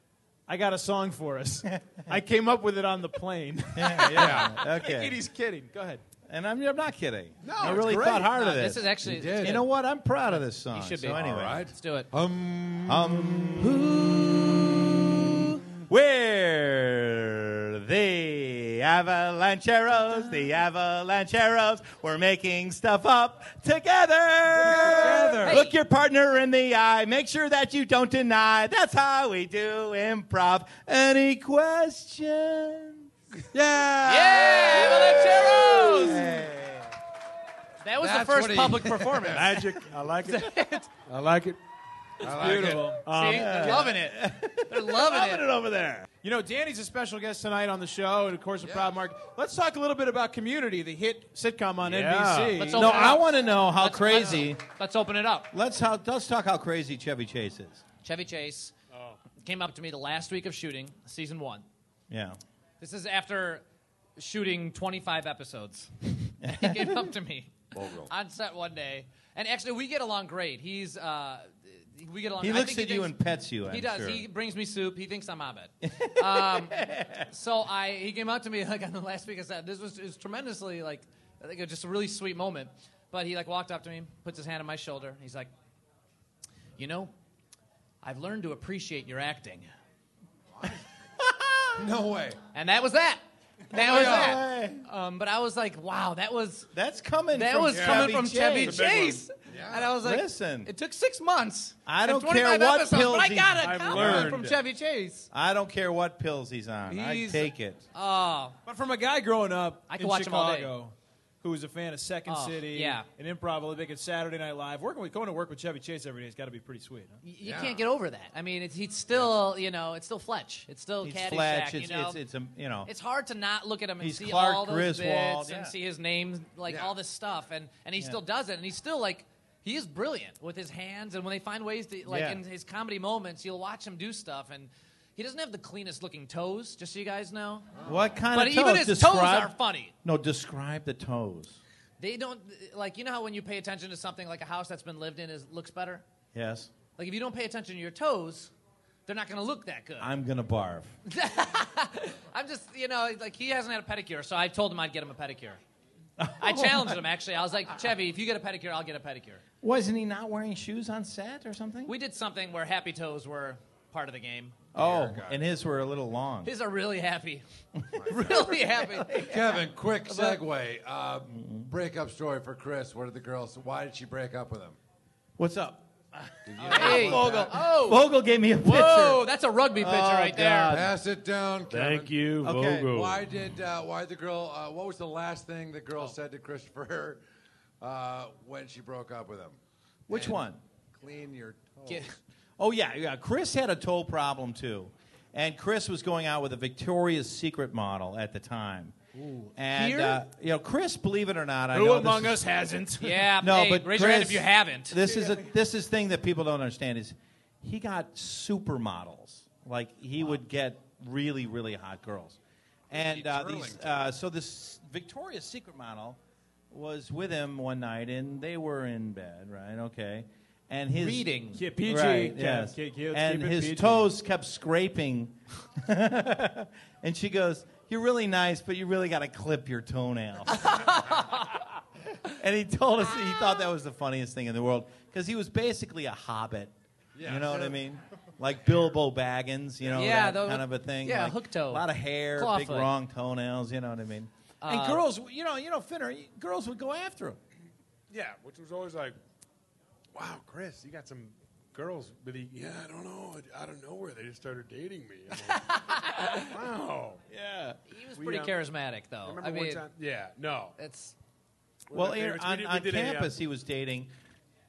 I got a song for us. I came up with it on the plane." yeah, yeah. And Okay. he's kidding. Go ahead. And I'm, I'm not kidding. No, I it's really great. thought hard No, of this. this is actually. You did. you know what? I'm proud of this song. should be. So anyway. All right. Let's do it. Um, Um, we're the Avalancheros. The Avalancheros. We're making stuff up together. Hey. Look your partner in the eye. Make sure that you don't deny. That's how we do improv. Any questions? Yeah, Avalancheros! That was That's the what first he- public performance. Magic. I like it. I like it. I like beautiful. It. Um, See? They're loving it. They're loving it. over there. You know, Danny's a special guest tonight on the show, and of course, a proud mark. Let's talk a little bit about Community, the hit sitcom on NBC. Let's No, open it I up. want to know how Let's- crazy. Let's, let's open it up. Let's how, let's talk how crazy Chevy Chase is. Chevy Chase Oh. came up to me the last week of shooting, season one. Yeah. This is after shooting 25 episodes. he came up to me on set one day, and actually we get along great. He's uh, we get along. He I looks think at you thinks- and pets you. I'm he does. sure. He brings me soup. He thinks I'm Abed. um, so I he came up to me like on the last week. I said this was, it was tremendously like I think it was just a really sweet moment. But he like walked up to me, puts his hand on my shoulder. He's like, you know, I've learned to appreciate your acting, No way. and that was that. That was Oh, yeah. that. Um, but I was like, wow, that was That's coming. that from was Chevy coming from Chevy Chase. Chase. Yeah. And I was like, Listen. it took six months. I and don't care 25 what episodes, pills but I he- got it. I've compliment from learned. Chevy Chase. I don't care what pills he's on. I He's- take it. Oh, But from a guy growing up I could in watch him all day. Chicago, who was a fan of Second Oh, City, yeah. and Improv Olympic and Saturday Night Live, working with going to work with Chevy Chase every day has got to be pretty sweet. Huh? you Yeah. can't get over that. I mean, it's, he's still, you know, it's still Fletch. It's still He's Caddyshack. Fletch. you It's, know, it's it's a you know. It's hard to not look at him and He's see Clark all those Griswold, bits yeah. and see his name, like Yeah. all this stuff, and and he still does it, and he's still like. He is brilliant with his hands, and when they find ways to, like Yeah. in his comedy moments, you'll watch him do stuff. And he doesn't have the cleanest looking toes, just so you guys know. what kind But of even toes? his describe, toes are funny. No, describe the toes. They don't like you know how when you pay attention to something like a house that's been lived in is looks better. Yes, Like if you don't pay attention to your toes, they're not going to look that good. I'm gonna barf. I'm just, you know, like he hasn't had a pedicure, so I told him I'd get him a pedicure. I challenged him actually. I was like, Chevy, if you get a pedicure, I'll get a pedicure. Wasn't he not wearing shoes on set or something? We did something where happy toes were part of the game. oh, and his were a little long. His are really happy, really happy. Kevin, quick segue. Um, breakup story for Chris. What did the girls? Why did she break up with him? What's up? Did you Hey, know uh, about that? Oh, Vogel gave me a picture. whoa, that's a rugby Oh, pitcher right there. Pass it down, Kevin. Thank you, Okay, Vogel. Why did uh, why the girl? Uh, what was the last thing the Oh. girl said to Christopher uh, when she broke up with him? Which And one? Clean your toes. Get- Oh yeah, yeah. Chris had a toe problem too, and Chris was going out with a Victoria's Secret model at the time. And Here? uh, you know, Chris, believe it or not, I Who know among this us hasn't? Yeah, Is, no, hey, but raise your hand Chris, if you haven't. This is a this is thing that people don't understand is he got supermodels. Like he would get really really hot girls, and uh, these Turlington. uh, so this Victoria's Secret model was with him one night, and they were in bed, right? Okay, and his Reading. Yeah, PG. Right, Kev, yes. Kev, Kev, let's and keep it his PG. toes kept scraping. and she goes, You're really nice, but you really got to clip your toenail. and he told us he thought that was the funniest thing in the world because he was basically a hobbit. Yeah. You know what I mean? Like Bilbo Baggins, you know, Yeah, that the- kind of a thing. yeah, like hook A toe. lot of hair, Claw big foot. wrong toenails, you know what I mean? Uh, and girls, you know, you know, Finner, girls would go after him. Yeah, which was always like, wow, Chris, you got some girls with the, yeah, I don't know, out of nowhere, they just started dating me. I'm like, wow. Yeah. He was We, pretty um, charismatic, I though. remember I one mean, time, yeah, no. it's One of Well, my here favorites. We on, did- we on did a, uh, campus, he was dating